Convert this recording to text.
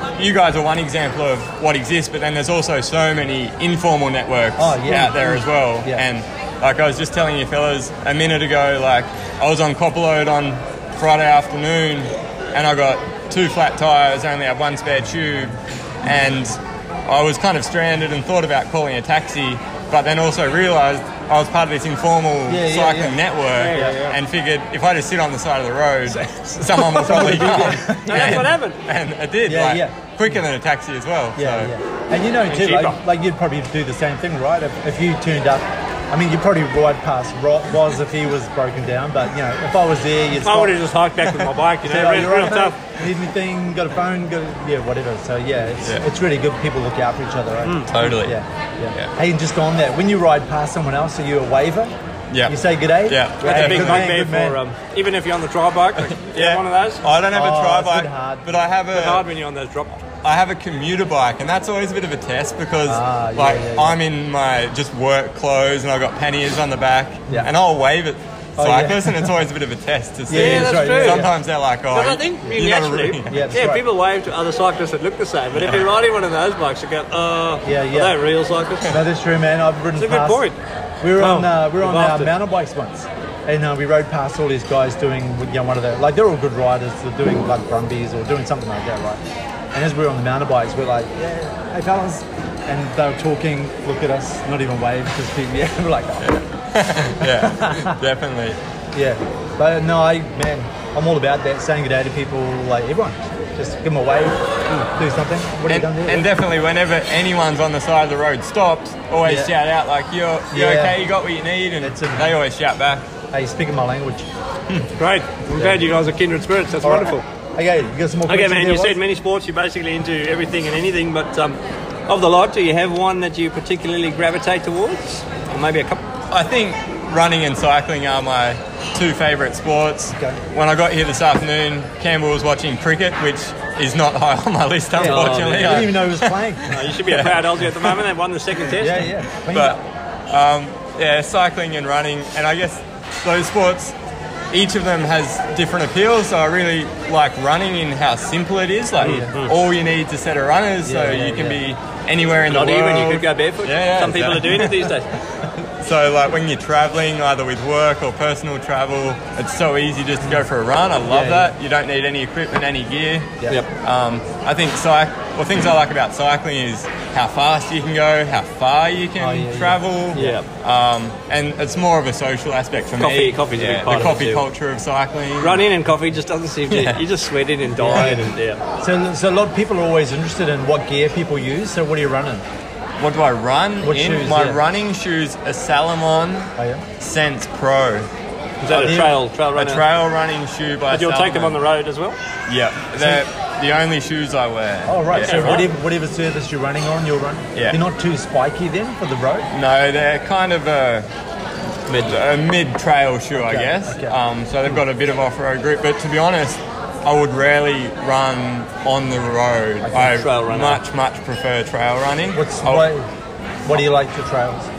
you guys are one example of what exists, but then there's also so many informal networks Oh, yeah. out there as well. Yeah. And like I was just telling you fellas a minute ago, like I was on Copperload on Friday afternoon and I got two flat tires, only had one spare tube, and I was kind of stranded and thought about calling a taxi, but then also realised I was part of this informal Yeah, yeah, cycling yeah. network and figured if I just sit on the side of the road, someone will probably come. No, that's what happened. And it did, Yeah, like, yeah. quicker than a taxi as well. Yeah, so. yeah. And you know, too, like, like you'd probably do the same thing, right? If, if you turned up, I mean, you'd probably ride past Ro- Woz if he was broken down, but you know, if I was there, I you'd stop. would have just hiked back with my bike. You Say, know, "Oh, ran you're real right, tough. mate? Need anything? Got a phone? Got a, yeah, whatever. So yeah, it's, Yeah. it's really good. People look out for each other, eh? Hmm. right? Totally. Yeah, yeah, Yeah. Hey, and just on that, when you ride past someone else, are you a waver? Yeah. You say good day. Yeah. That's Yeah, a big good thing there for um, even if you're on the tri bike, like, Yeah. one of those. I don't have Oh, a tri it's a bit bike, hard. but I have It's hard a when you're on those drop. I have a commuter bike, and that's always a bit of a test because Ah, yeah, like yeah, yeah. I'm in my just work clothes and I've got panniers on the back, Yeah. and I'll wave at Oh, yeah. cyclists, and it's always a bit of a test to see. Yeah, that's true. yeah. Sometimes they're like, oh, But I think you're not naturally- really- Yeah, that's yeah, right. people wave to other cyclists that look the same, but if you're riding one of those bikes, you go, uh, Yeah, yeah. are they real cyclists? No, that's true, man. I've ridden It's a good past. point. We were on Oh, uh, we were on we've our asked it. mountain bikes once, and uh, we rode past all these guys doing you know, one of the like they're all good riders, they're doing like brumbies or doing something like that, right? And as we were on the mountain bikes, we're like, yeah, hey fellas, and they were talking, look at us, not even wave because people, yeah, we're like, yeah, definitely. Yeah, but uh, no, I man, I'm all about that. Saying good day to people, like everyone, just give them a wave, do something. What have you And, done there? and definitely, whenever anyone's on the side of the road stops, always Yeah. shout out like you're you're Yeah. okay, you got what you need, and That's it. they always shout back. hey, speaking my language. Hmm, Great. I'm glad you guys are kindred spirits. That's All right. wonderful. Okay, you got some more Okay, questions man, there, you said Waz? many sports. You're basically into everything and anything, but um, of the lot, do you have one that you particularly gravitate towards? Or maybe a couple? I think running and cycling are my two favourite sports. Okay. When I got here this afternoon, Campbell was watching cricket, which is not high on my list, unfortunately. I I- didn't even know he was playing. Oh, you should be a proud Aussie at the moment. They won the second test. yeah, yeah. When you- but um, yeah, cycling and running, and I guess those sports, each of them has different appeals. So I really like running in how simple it is. Like Mm-hmm. all you need to set a runner, is so Yeah, yeah, you can yeah. be anywhere in Not the world. even. You could go barefoot. Yeah, yeah, Some people exactly. are doing it these days. So like when you're traveling, either with work or personal travel, it's so easy just to go for a run. I love Yeah, that. You don't need any equipment, any gear. Yeah. Um, I think cyc- well, things I like about cycling is how fast you can go, how far you can Oh, yeah, yeah. travel. Yeah. Um, and it's more of a social aspect for Coffee- me. coffee's a big yeah, part of The it coffee too. culture of cycling. Running and coffee just doesn't seem to. You just sweat in and die. And, yeah. so, so a lot of people are always interested in what gear people use. So what are you running? What do I run What in? shoes, My yeah. running shoes are Salomon Oh, yeah. Sense Pro, Is that a yeah. trail trail a runner? trail running shoe by But you'll take them on Salomon. the road as well. Yeah, they're the only shoes I wear. Oh right. Yeah. so whatever whatever surface you're running on, you're running. Yeah. You're not too spiky then for the road. No, they're kind of a mid a mid trail shoe, I Okay, guess. okay. Um, so they've got a bit of off road grip, but to be honest, I would rarely run on the road. I trail runner. much much prefer trail running. What's Oh. I, what, what do you like for trails?